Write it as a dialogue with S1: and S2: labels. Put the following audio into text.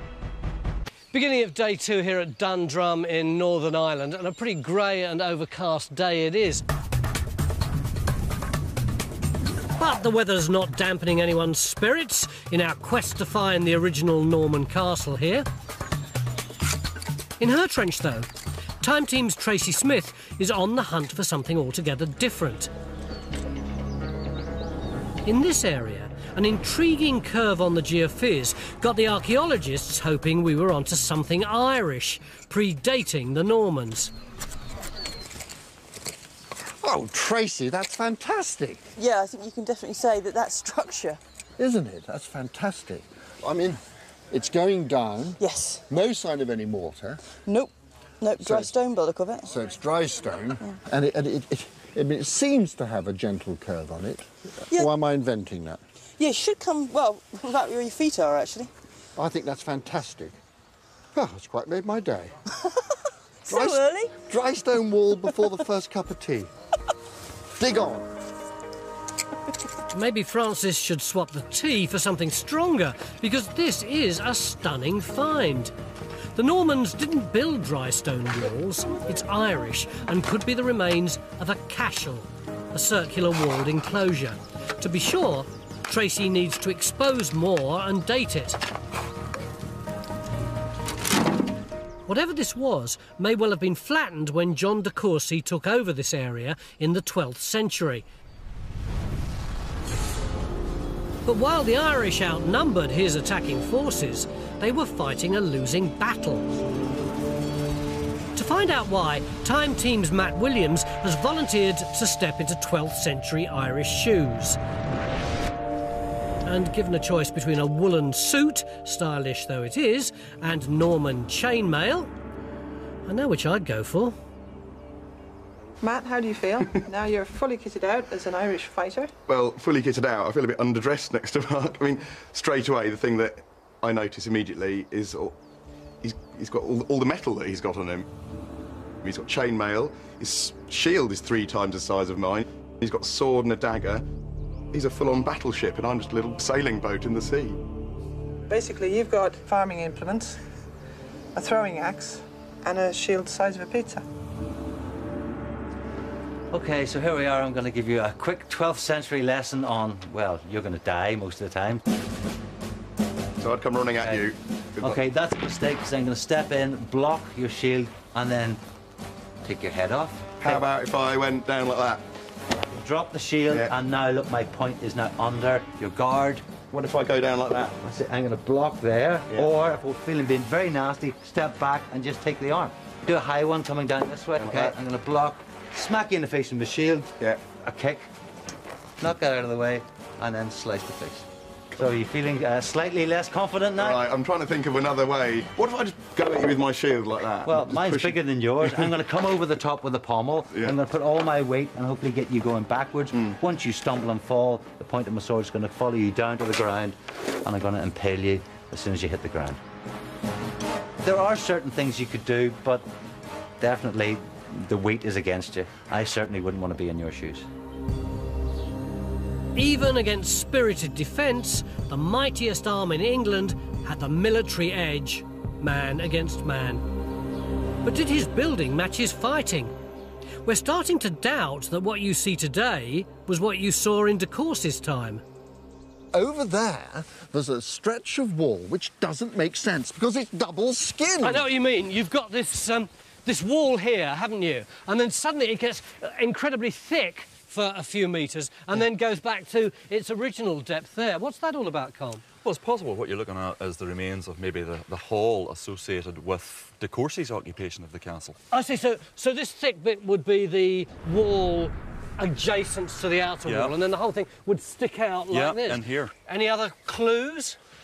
S1: Beginning of day two here at Dundrum in Northern Ireland, and a pretty grey and overcast day it is. But the weather's not dampening anyone's spirits in our quest to find the original Norman castle here. In her trench, though, Time Team's Tracy Smith is on the hunt for something altogether different. In this area, an intriguing curve on the geophys got the archaeologists hoping we were onto something Irish, predating the Normans.
S2: Oh, Tracy, that's fantastic,
S3: Yeah, I think you can definitely say that that structure.
S2: isn't it? That's fantastic. I mean, it's going down.
S3: Yes.
S2: No sign of any mortar.
S3: Nope. Nope. Dry
S2: it's-
S3: stone by the look of it.
S2: So it's dry stone, and, it, and it, it, I it seems to have a gentle curve on it.
S3: Yeah.
S2: Or am I inventing that?
S3: Yeah, it should come, well, about where your feet are, actually.
S2: I think that's fantastic. Oh, it's quite made my day.
S3: So
S2: Dry
S3: early?
S2: Dry stone wall before the first cup of tea. Dig on.
S1: Maybe Francis should swap the tea for something stronger, because this is a stunning find. The Normans didn't build dry stone walls, it's Irish and could be the remains of a cashel, a circular walled enclosure. To be sure, Tracy needs to expose more and date it. Whatever this was may well have been flattened when John de Courcy took over this area in the 12th century. But while the Irish outnumbered his attacking forces, they were fighting a losing battle. To find out why, Time Team's Matt Williams has volunteered to step into 12th century Irish shoes. And given a choice between a woolen suit, stylish though it is, and Norman chainmail, I know which I'd go for.
S4: Matt, how do you feel? now you're fully kitted out as an Irish fighter.
S5: Well, fully kitted out, I feel a bit underdressed next to Mark. I mean, straight away, the thing that I notice immediately is all, he's, he's got all, all the metal that he's got on him. He's got chainmail, his shield is three times the size of mine, he's got a sword and a dagger. He's a full-on battleship, and I'm just a little sailing boat in the sea.
S4: Basically, you've got farming implements, a throwing axe, and a shield the size of a pizza.
S6: Okay, so here we are. I'm going to give you a quick 12th century lesson on, well, you're going to die most of the time.
S5: So I'd come running at
S6: Okay.
S5: you. Good luck.
S6: Okay, that's a mistake because I'm going to step in, block your shield, and then take your head off.
S5: How about if I went down like that?
S6: Drop the shield, and now look, my point is now under your guard.
S5: What if I go down like that?
S6: That's it. I'm going to block there,
S5: Yeah.
S6: or if we're feeling being very nasty, step back and just take the arm. Do a high one coming down this way.
S5: Like
S6: Okay,
S5: that.
S6: I'm going to block, smack you in the face with my shield.
S5: Yeah.
S6: A kick, knock that out of the way, and then slice the face. So are you feeling uh, slightly less confident now?
S5: Right, I'm trying to think of another way. What if I just go at you with my shield like that?
S6: Well, mine's
S5: push it-
S6: bigger than yours. I'm going to come over the top with the pommel.
S5: Yeah.
S6: I'm going to put all my weight and hopefully get you going backwards.
S5: Hmm.
S6: Once you stumble and fall, the point of my sword is going to follow you down to the ground, and I'm going to impale you as soon as you hit the ground. There are certain things you could do, but definitely the weight is against you. I certainly wouldn't want to be in your shoes.
S1: Even against spirited defence, the mightiest arm in England had the military edge, man against man. But did his building match his fighting? We're starting to doubt that what you see today was what you saw in de Courcy's time.
S2: Over there, there's a stretch of wall which doesn't make sense because it's double skin.
S1: I know what you mean. You've got this um, this wall here, haven't you? And then suddenly it gets uh, incredibly thick for a few metres and then goes back to its original depth there. What's that all about, Colm?
S7: Well, it's possible what you're looking at is the remains of maybe the, the hall associated with de Courcy's occupation of the castle.
S1: I see. So, so this thick bit would be the wall adjacent to the outer
S7: Yeah.
S1: wall, and then the whole thing would stick out like
S7: Yeah,
S1: this.
S7: and here.
S1: Any other clues?